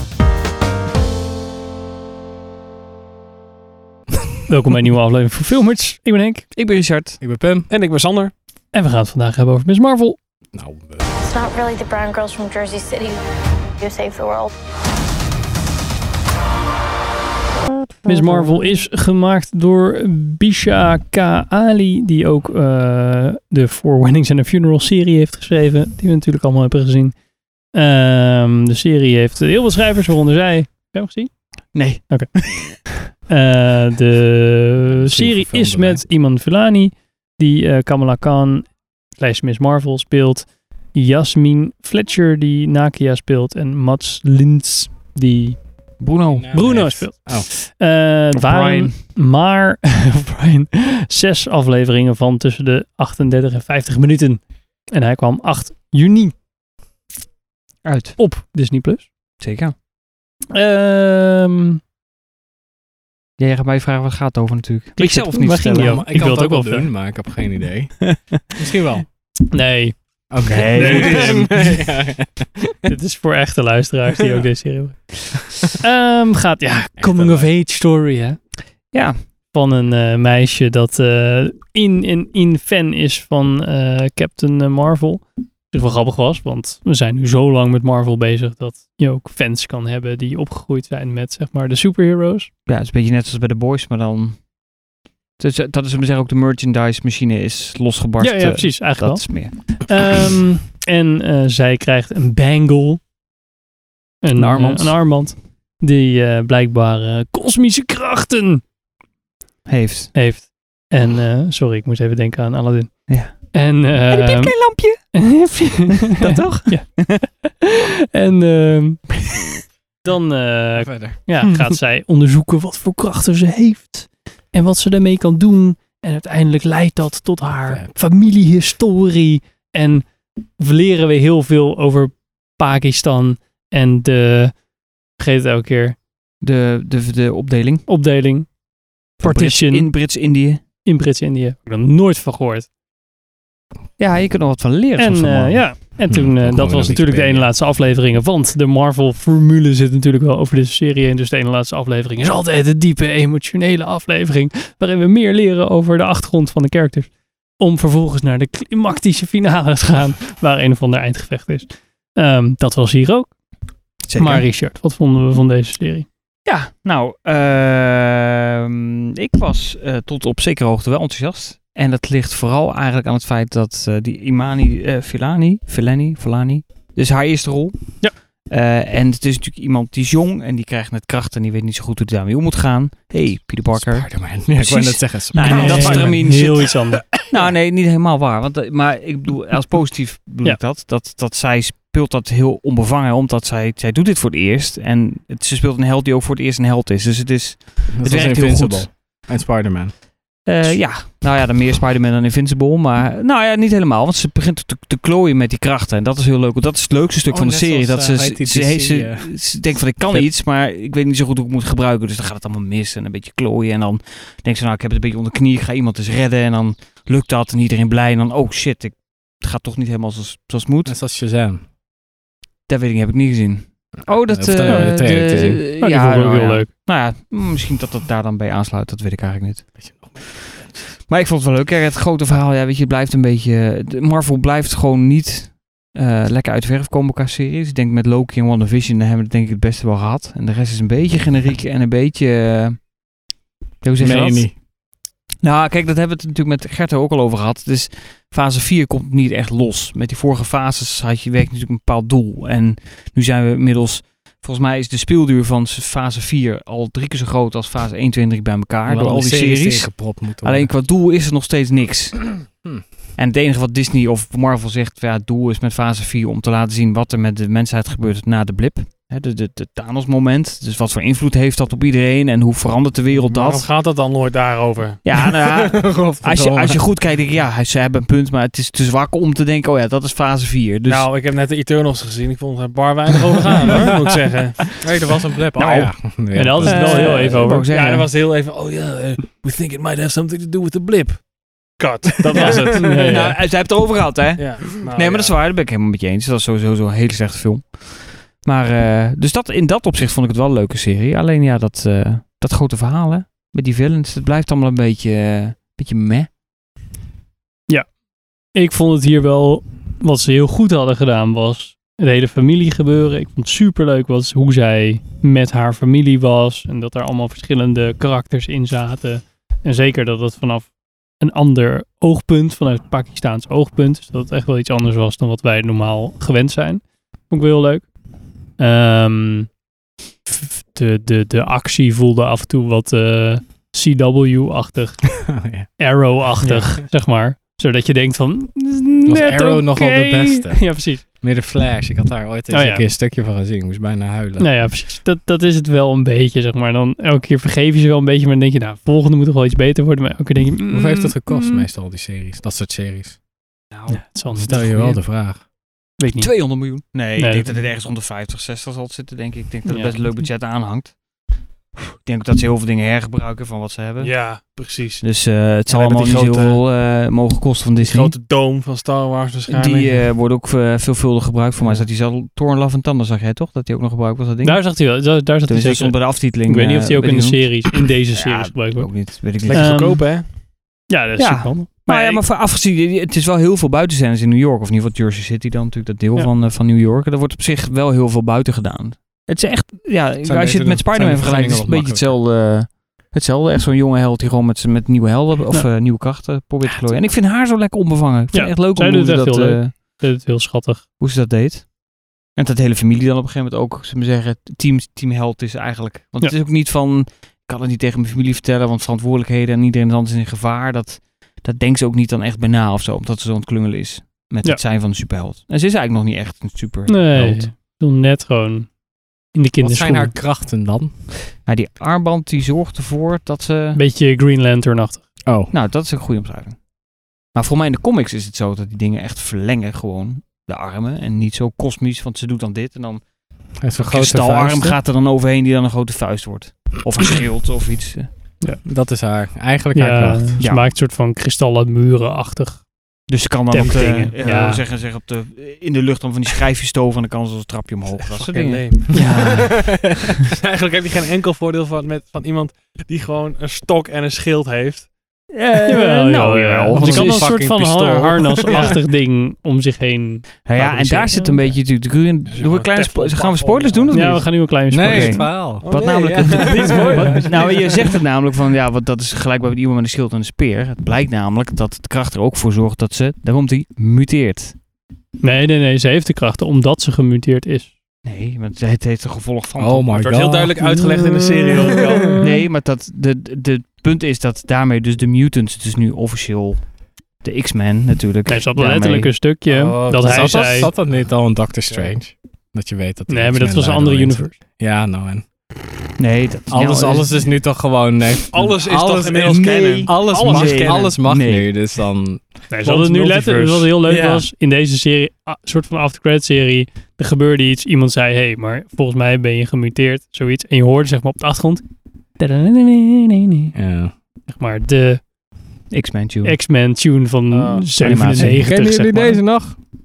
Welkom bij een nieuwe aflevering van Filmers. Ik ben Henk. Ik ben Richard. Ik ben Pam. En ik ben Sander. En we gaan het vandaag hebben over Miss Marvel. Nou, eh, It's not really the brown girls from Jersey City who save the world. Miss Marvel is gemaakt door Bisha K. Ali, die ook eh, de Four Weddings and a Funeral serie heeft geschreven, die we natuurlijk allemaal hebben gezien. Ehm, de serie heeft heel veel schrijvers, waaronder zij. Heb je hem gezien? Nee. Eh, de Misschien serie verfilmd is door mij. met Iman Vellani, die eh, Kamala Khan, slash Miss Marvel, speelt. Jasmine Fletcher, die Nakia speelt. En Mats Lintz, die Bruno. Bruno heeft- speelt. Oh. Eh, het Of waren maar Brian, zes afleveringen van tussen de 38 en 50 minuten. En hij kwam 8 juni Uit. op Disney+. Plus. Zeker. Ehm Jij gaat mij vragen wat het gaat over natuurlijk. Ik, het- zelf niet waar ging vertellen. die maar ook. ik, Ik kan wil het ook het wel ook wel doen, maar ik heb geen idee. Misschien wel. nee, Oké. Nee. Nee, dit is hem. Nee. dit is voor echte luisteraars die Ja. ook deze serie hebben. Ehm, gaat, ja, coming of luister- age story, hè? Ja. Van een eh, meisje dat eh, in en in fan is van eh, Captain eh, Marvel. Wat wel grappig was, want we zijn nu zo lang met Marvel bezig dat je ook fans kan hebben die opgegroeid zijn met, zeg maar, de superheroes. Ja, het is een beetje net als bij de boys, maar dan... Dus, eh, dat is om te zeggen ook de merchandise machine is losgebarsten. ja, ja, precies, eigenlijk Dat is meer. wel. Ehm, en eh, zij krijgt een bangle. Een, Een armband. eh, een armband. Die eh, blijkbaar eh, kosmische krachten Heeft. heeft. En eh, sorry, ik moest even denken aan Aladdin. Ja. En, en een ehm, lampje. dat toch? Ja. en ehm, dan eh, Verder. ja, gaat zij onderzoeken wat voor krachten ze heeft. En wat ze daarmee kan doen. En uiteindelijk leidt dat tot haar Vet. familiehistorie. En leren we heel veel over Pakistan en de, vergeet het elke keer, De, de, de opdeling. van opdeling. Partition Brits- in, in Brits-Indië. Brits-Indië. Heb ik er nooit van gehoord. Ja, je kunt er wat van leren. En soms van mm, eh, Marvel. ja, en Hmm, toen, eh, dan dat gooien was we natuurlijk de Wikipedia. ene laatste afleveringen. Want de Marvel-formule zit natuurlijk wel over deze serie. En dus de ene laatste aflevering is altijd een diepe, emotionele aflevering. Waarin we meer leren over de achtergrond van de characters. Om vervolgens naar de klimactische finale te gaan. Waar een of ander eindgevecht is. Ehm, dat was hier ook. Zeker. Maar Richard, wat vonden we van deze serie? Ja, nou, ehm, ik was eh, tot op zekere hoogte wel enthousiast. En dat ligt vooral eigenlijk aan het feit dat eh, die Imani eh Filani, Filani, Filani, dus haar eerste rol. Ja. Eh, en het is natuurlijk iemand die is jong en die krijgt net kracht en die weet niet zo goed hoe hij daarmee om moet gaan. hey, Peter Parker. Spider-Man. Ja, ik wou net zeggen. Nou, Spider-Man. dat is er een- heel iets anders. nou nee, niet helemaal waar. Want, eh, maar ik bedoel, als positief bedoel Ja. ik dat, dat. Dat zij speelt dat heel onbevangen, omdat zij, zij doet dit voor het eerst. En het, ze speelt een held die ook voor het eerst een held is. Dus het is... Dat Het was werkt heel Invincible. goed. En Spider-Man. Eh, ja, nou ja, dan meer Spider-Man dan Invincible. Maar nou ja, niet helemaal. Want ze begint te, te klooien met die krachten. En dat is heel leuk. want Dat is het leukste stuk Oh, van de net serie. zoals, dat eh, ze, ze, ITTC, ze, ze- eh. ze denkt van ik kan Vet. iets, maar ik weet niet zo goed hoe ik het moet gebruiken. Dus dan gaat het allemaal mis. En een beetje klooien. En dan denkt ze nou ik heb het een beetje onder de knie. Ik ga iemand eens redden. En dan lukt dat. En iedereen blij. En dan oh shit, ik, het gaat toch niet helemaal zoals, zoals het moet. Net zoals Shazam. Dat weet ik, heb ik niet gezien. Oh, dat... Dat vertel je eh, wel in de trailer te zien. de- Maar Oh, die vond ik ook nou heel ja. leuk. Nou ja, mm, misschien dat dat daar dan bij aansluit. Dat weet ik eigenlijk niet. Maar ik vond het wel leuk. Kijk, het grote verhaal, ja, weet je, het blijft een beetje... de- Marvel blijft gewoon niet eh, lekker uit de verf komen qua series. Ik denk met Loki en WandaVision, daar hebben we het denk ik het beste wel gehad. En de rest is een beetje generiek en een beetje... eh, hoe zeg je Meen je dat? niet. Nou, kijk, dat hebben we het natuurlijk met Gerto ook al over gehad. Dus fase 4 komt niet echt los. Met die vorige fases had je werkt natuurlijk een bepaald doel. En nu zijn we inmiddels... Volgens mij is de speelduur van fase 4 al drie keer zo groot als fase 1, 2 en 3 bij elkaar. Hoewel door al die die series. gepropt moeten Alleen qua doel is er nog steeds niks. Hmm. En het enige wat Disney of Marvel zegt, ja, het doel is met fase 4 om te laten zien wat er met de mensheid gebeurt na de blip. hè, de, de, de Thanos-moment. Dus wat voor invloed heeft dat op iedereen en hoe verandert de wereld dat? Waarom gaat dat dan nooit daarover? Ja, nou ja, als, je, Godverdomme. als je goed kijkt, denk ik, ja, ze hebben een punt, maar het is te zwak om te denken, oh ja, dat is fase 4. Dus Nou, ik heb net de Eternals gezien. Ik vond er bar weinig over gaan, hoor, moet ik zeggen. Nee, er was een blep. Nou, ja. En daar hadden ze het wel Eh, heel even wou over. Eh, ik zeggen. Ja, er was heel even. Oh ja, eh, we think it might have something to do with the blip. Cut. Dat was het. Ja, ja. Nou, zij hebt het erover gehad, hè? Ja, nou, nee, maar dat is waar, daar ben ik helemaal met je eens. Dat is sowieso zo'n hele slechte film. Maar, eh, dus dat, in dat opzicht vond ik het wel een leuke serie. Alleen ja, dat, eh, dat grote verhaal, hè, met die villains, het blijft allemaal een beetje, eh, beetje meh. ik vond het hier wel wat ze heel goed hadden gedaan was het hele familie gebeuren. Ik vond het superleuk was hoe zij met haar familie was en dat er allemaal verschillende karakters in zaten. En zeker dat het vanaf een ander oogpunt, vanuit het Pakistaans oogpunt, dus dat het echt wel iets anders was dan wat wij normaal gewend zijn. Vond ik wel heel leuk. Ehm, f- de, de, de actie voelde af en toe wat eh, CW-achtig. Oh, ja. Arrow-achtig, zeg maar. Zodat je denkt van, Was net Arrow nog wel de oké. beste? Ja, precies. Meer de Flash. Ik had daar ooit eens Oh, een ja. keer een stukje van gezien. Ik moest bijna huilen. Nou ja, precies. Dat, dat is het wel een beetje, zeg maar. Dan elke keer vergeef je ze wel een beetje, maar dan denk je, nou, volgende moet toch wel iets beter worden. Maar elke keer denk je, mm, Hoeveel heeft dat gekost, mm. meestal, al die series? Dat soort series. Ja, het zal niet. Stel je wel de vraag. Weet niet. 200 miljoen? Nee, ik Nee. denk dat het ergens onder 50, 60 zal zitten, denk ik. Ik denk dat het Ja. best een leuk budget aanhangt. Ik denk ook dat ze heel veel dingen hergebruiken van wat ze hebben. Ja, precies. Dus eh, het zal Alleen allemaal met niet die heel grote- veel eh, mogen kosten van Die Disney. grote dome van Star Wars waarschijnlijk. Die eh, worden ook eh, veelvuldig gebruikt. Voor mij is dat die zal Thorn Love en Tanden, zag jij toch? Dat die ook nog gebruikt was, dat ding? Daar zag hij wel. Daar, daar zat hij Tenminste, dat zeker. stond bij de aftiteling. Ik weet niet of eh, die ook bij in de die noem. series, in deze Ja, series gebruikt wordt. Ook niet, weet ik niet. Lekker Ehm, goedkoop, hè? Ja, dat is Ja. superhandig. Nou maar ja, ik- maar voor afgezien, het is wel heel veel buitenzenders in New York. Of in ieder geval Jersey City dan natuurlijk, dat deel Ja. van, eh, van New York. En Er wordt op zich wel heel veel buiten gedaan. Het is echt, ja, als je betere- het met zijn Spider-Man de vergelijkt, is het een beetje vergunningen hetzelfde. eh, hetzelfde. Echt zo'n jonge held die gewoon met, z'n- met nieuwe helden of eh, nieuwe krachten probeert te klooien. En ik vind haar zo lekker onbevangen. Ik vind Ja, het echt leuk zij om hoe, doet ze het echt dat, heel eh, Ik vind het heel schattig. hoe ze dat deed. En dat de hele familie dan op een gegeven moment ook, zullen we zeggen, team, teamheld is eigenlijk. Want Ja. het is ook niet van, ik kan het niet tegen mijn familie vertellen, want verantwoordelijkheden en iedereen anders is in gevaar. Dat, dat denkt ze ook niet dan echt bij na of zo, omdat ze zo aan het klungelen is met Ja. het zijn van een superheld. En ze is eigenlijk nog niet echt een superheld. Nee, ik bedoel, net gewoon in de Wat zijn kinderschoenen. haar krachten dan? Maar die armband die zorgt ervoor dat ze... Beetje Green Lantern-achtig. Oh. Nou, dat is een goede omschrijving. Maar voor mij in de comics is het zo dat die dingen echt verlengen gewoon de armen. En niet zo kosmisch, want ze doet dan dit en dan Hij Nou, is een grote kristalarm vuisten. gaat er dan overheen die dan een grote vuist wordt. Of een schild of iets. eh. Dat is haar. Eigenlijk haar Ja, kracht. ze Ja. maakt een soort van kristallen muren-achtig. Dus ze kan dan op de, Temptingen, eh, ja. zeggen, zeggen op de, eh, in de lucht dan van die schijfjes stoven en dan kan ze als een trapje omhoog. Dat soort Fucking dingen. lame. Ja. Dus Eigenlijk heb je geen enkel voordeel van, met, van iemand die gewoon een stok en een schild heeft. Jawel, nou, jawel, want Ze het kan is een soort fucking van pistool. harnasachtig ding om zich heen. Nou ja, en daar zit een beetje natuurlijk de groen. Doen we gewoon kleine spo- Teflon gaan we plafond, spoilers doen of Ja, we niet? gaan nu een klein Nee, spoiler. het Oké. verhaal. Oh, Wat nee, namelijk- ja. Dit is mooi, hoor. Wat? Nou, je zegt het namelijk van ja, want dat is gelijkbaar met iemand met een schild en een speer. Het blijkt namelijk dat de kracht er ook voor zorgt dat ze, daar komt die, muteert. Nee, nee, nee. Ze heeft de krachten omdat ze gemuteerd is. Nee, want het heeft een gevolg van. Oh my god. Het wordt heel duidelijk uitgelegd in de serie. hoor ik al. Nee, maar dat, de, de, de punt is dat daarmee dus de mutants, dus nu officieel de X-Men natuurlijk. Nee, ze had wel daarmee- letterlijk een stukje Oh, dat dat hij Zat dat, zei... zat dat niet al in Doctor Strange? Dat je weet dat... die nee, maar dat X-Men was een daar andere doorheen universe. zit. Ja, nou en... Nee, dat Alles, nou, alles is nu toch gewoon... Nee, Alles is toch inmiddels nee, canon? Alles, Alles mag, is canon. alles mag Nee. nu, dus dan... Nee, ze hadden nu multiverse. letterlijk... Wat heel leuk Ja. was, in deze serie, ah, een soort van after serie, er gebeurde iets. Iemand zei, hé, hey, maar volgens mij ben je gemuteerd, zoiets. En je hoorde zeg maar op de achtergrond... Ja. Zeg maar de X-Men tune. X-Men tune van Oh. 97, Kennen zeg jullie maar. deze nog?